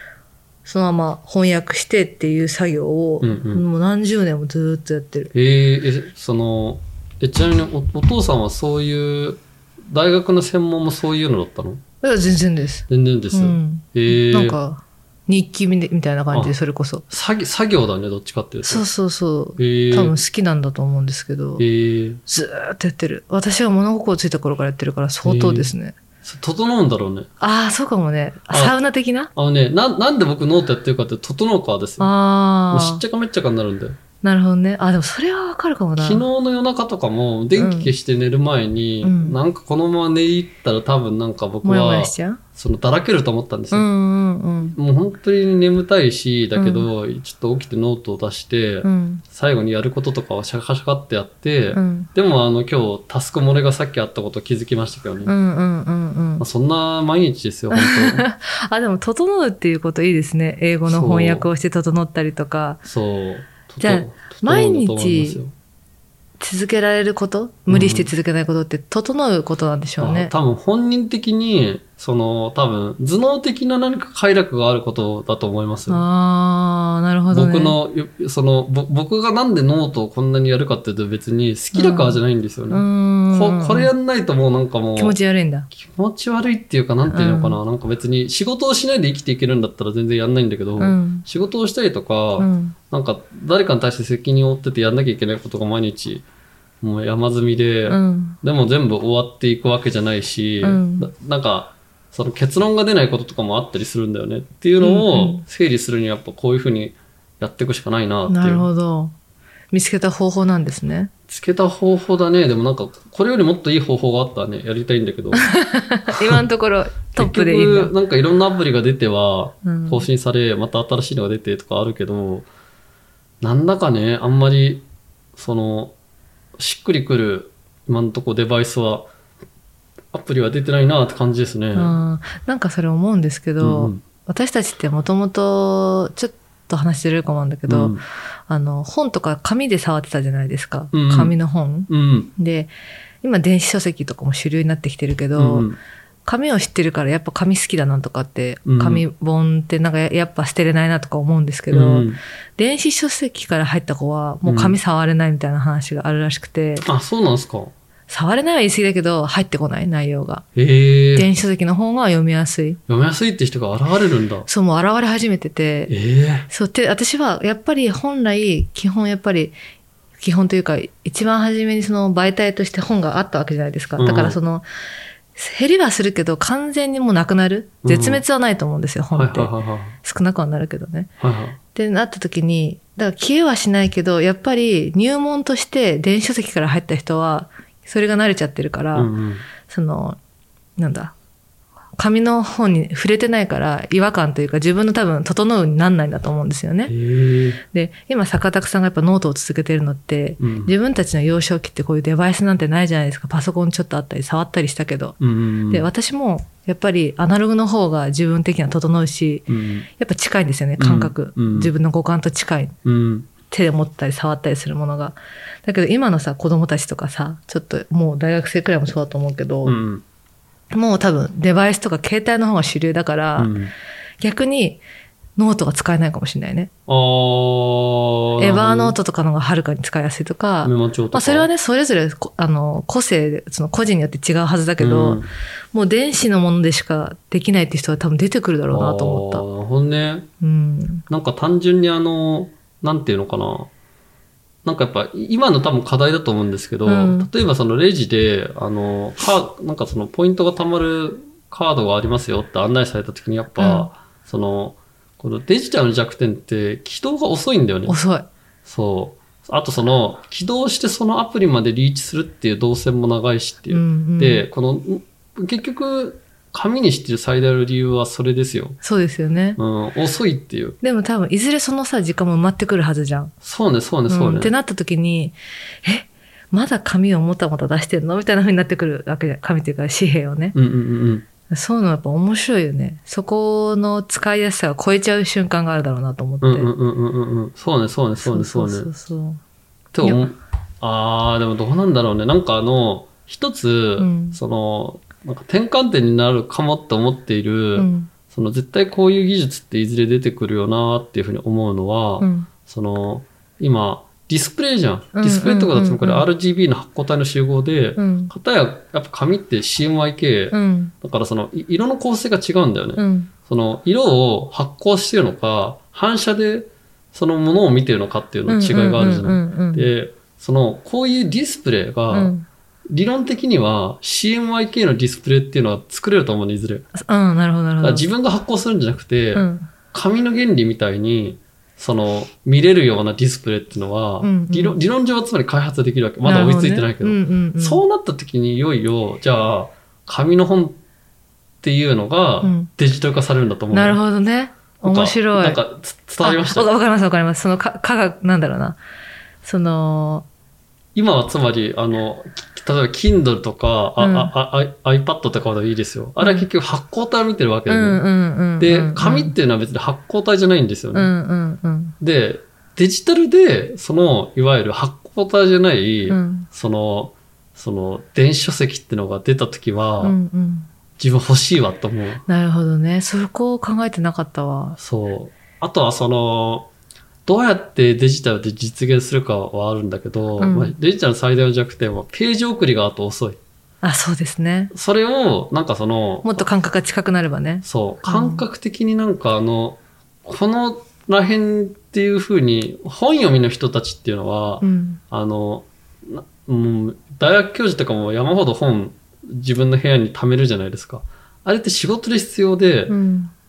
そのまま翻訳してっていう作業を、うんうんもう何十年もずーっとやってる。えー、え、その、え、ちなみにおお父さんはそういう、大学の専門もそういうのだったのいや、全然です。全然です。うん。えー、なんか、日記みみたいな感じで、それこそ。作業作業だね、どっちかっていうと。そうそうそう。えー、多分好きなんだと思うんですけどえ、ー、ずーっとやってる。私が物心ついた頃からやってるから相当ですね。そ整うんだろうね。ああ、そうかもね。あサウナ的なあのね、な、なんで僕ノートやってるかって、整うからですよ。あもうしあっ。ちゃかめっちゃかになるんだよ。なるほどね。あ、でもそれはわかるかもな。昨日の夜中とかも、電気消して寝る前に、うんなんかこのまま寝入ったら多分なんか僕もやもやはし、ちゃうそのだらけると思ったんですうよ。んうんもう本当に眠たいし、だけど、ちょっと起きてノートを出して、うん。うん最後にやることとかをシャカシャカってやって、うんでもあの今日タスク漏れがさっきあったこと気づきましたけどね。うまんうんうんうんあ、。そんな毎日ですよ、本当あ、でも、整うっていうこといいですね。英語の翻訳をして整ったりとか、そう。じゃあとと整うんだと思いますよ続けられること、無理して続けないことって、整うことなんでしょうあね。多分本人的に、その、多分頭脳的な何か快楽があることだと思いますよ。ああ、なるほどね。僕の、よその、ぼ僕がなんでノートをこんなにやるかっていうと別に好きだからじゃないんですようね。ーん、ここれやんないともうなんかもう気持ち悪いんだ。気持ち悪いっていうかなんていうのかな、うなんか別に仕事をしないで生きていけるんだったら全然やんないんだけど、うん。仕事をしたりとか、うん。なんか誰かに対して責任を負っててやんなきゃいけないことが毎日もう山積みで、うん。でも全部終わっていくわけじゃないし、うんななんかその結論が出ないこととかもあったりするんだよねっていうのうんうを整理するにはやっぱこういうふうにやっていくしかないなってなるいう。ほど。見つけた方法なんです ね。つけた方法だね。でもなんか、これよりもっといい方法があったらね、やりたいんだけど。今のところ、 トップでいい結んだ局。なんかいろんなアプリが出てはうん更新され、また新しいのが出てとかあるけどなんだかねあんまりそのしっくりくる今のとこデバイスはアプリは出てないなって感じですね。うんなんかそれ思うんですけど、うんうん私たちってもともとちょっと話してるかもなんだけど、うんあの本とか紙で触ってたじゃないですか、うんうん紙の本うんで今電子書籍とかも主流になってきてるけうど、んうん紙を知ってるからやっぱ紙好きだなとかって、うん紙本ってなんかややっぱ捨てれないなとか思うんですけど、うん電子書籍から入った子はもう紙触れないみたいな話があるらしくて、あそうなんですか。触れないは言い過ぎだけど入ってこない内容がええ電子書籍の方が読みやすい読みやすいって人が現れるんだ。そうもう現れ始めててええそうって私はやっぱり本来基本やっぱり基本というか一番初めにその媒体として本があったわけじゃないですかうんだからその、減りはするけど完全にもうなくなるうん絶滅はないと思うんですよ、は本いって、はいはいはい少なくはなるけどね。はいはいってなった時にだから消えはしないけどやっぱり入門として電子書籍から入った人はそれが慣れちゃってるから、うんうんそのなんだ紙の本に触れてないから違和感というか自分の多分整うになんないんだと思うんですよね。ええで今坂田さんがやっぱノートを続けてるのってうんうん自分たちの幼少期ってこういうデバイスなんてないじゃないですかパソコンちょっとあったり触ったりしたけど、うんで私もやっぱりアナログの方が自分的には整うしうんやっぱ近いんですよね感覚、うんうん自分の五感と近いうん手で持ったり触ったりするものがだけど今のさ子供たちとかさちょっともう大学生くらいもそうだと思うけど、うんもう多分デバイスとか携帯の方が主流だから、うん逆にノートが使えないかもしれないね。あー。エバーノートトとかの方がはるかに使いやすいとか、メモ帳とか。まあ、それはね、ね、それぞれこ、あの、個性で、その個人によって違うはずだけど、もう電子のものでしかできないって人は多分出てくるだろうなと思った。あーなるほどね。うん。なんか単純にあの、なんていうのかな。なんかやっぱ今の多分課題だと思うんですけど、うん例えばそのレジで、あの、カーなんかそのポイントが貯まるカードがありますよって案内された時にやっぱ、その、このデジタルの弱点って起動が遅いんだよね。遅い。そう。あとその、起動してそのアプリまでリーチするっていう動線も長いしっていうう。んうんで、この、結局、紙にしてる最大の理由はそれですよ。そうですよね。うん、遅いっていう。でも多分、いずれそのさ、時間も埋まってくるはずじゃん。そうね、そうね、そううん、ね。ってなった時に、えまだ紙をもたもた出してるのみたいな風になってくるわけじゃん。紙っていうか紙幣をね。うんうんうんうん。そういうのはやっぱ面白いよね。そこの使いやすさが超えちゃう瞬間があるだろうなと思って。うんうんうんうんうんうん。そうね、そうね、そうね、そうそねう。そうていや思うあー、でもどうなんだろうね。なんかあの、一つ、うんその、なんか転換点になるかもって思っている、そう。うん。その絶対こういう技術っていずれ出てくるよなっていうふうに思うのは、うん。その、今、ディスプレイじゃん。うデんィスプレイとかだとこれうんうん RGB の発光体の集合でう、ん。片ややっぱ紙って CMYK、うん。だからそのい色の構成が違うんだよね。うん。その色を発光してるのか、反射でそのものを見てるのかっていうのの違いがあるじゃうない。んうんうんうん、で、その、こういうディスプレイうが、ん。理論的には CMYK のディスプレイっていうのは作れると思うね、いずれ。だうん、なるほど、なるかほらど。自分が発光するんじゃなくて、うん。紙の原理みたいに、その、見れるようなディスプレイっていうのは、うんうん理論理論上はつまり開発できるわけ。まだ追いついてないけるほねうんど。うんうん、そうなった時にいよいよ、じゃあ、紙の本っていうのがうんデジタル化されるんだと思うの、なるほどね。なんか面白い。なんかつ伝わりましあた。わわかります、わかります。そのか、科学、なんだろうな。その、今はつまり、あの、き例えば Kindle とか、あうんああ iPad とかはいいですよ。あれは結局発光体を見てるわけうで、ねんうんうんうん。で、紙っていうのは別に発光体じゃないんですようね。んうんうん。で、デジタルで、その、いわゆる発光体じゃない、うんその、その、電子書籍ってのが出た時は、うんうん。自分欲しいわと思う。なるほどね。そこを考えてなかったわ。そう。あとはその、どうやってデジタルで実現するかはあるんだけど、うんまあ、デジタルの最大の弱点はページ送りがあと遅い。あ、そうですね。それを、なんかその、もっと感覚が近くなればね。そう、感覚的になんかあの、このら辺っていう風に、本読みの人たちっていうのは、うん。あの、なもう大学教授とかも山ほど本自分の部屋に貯めるじゃないですか。あれって仕事で必要で、うん。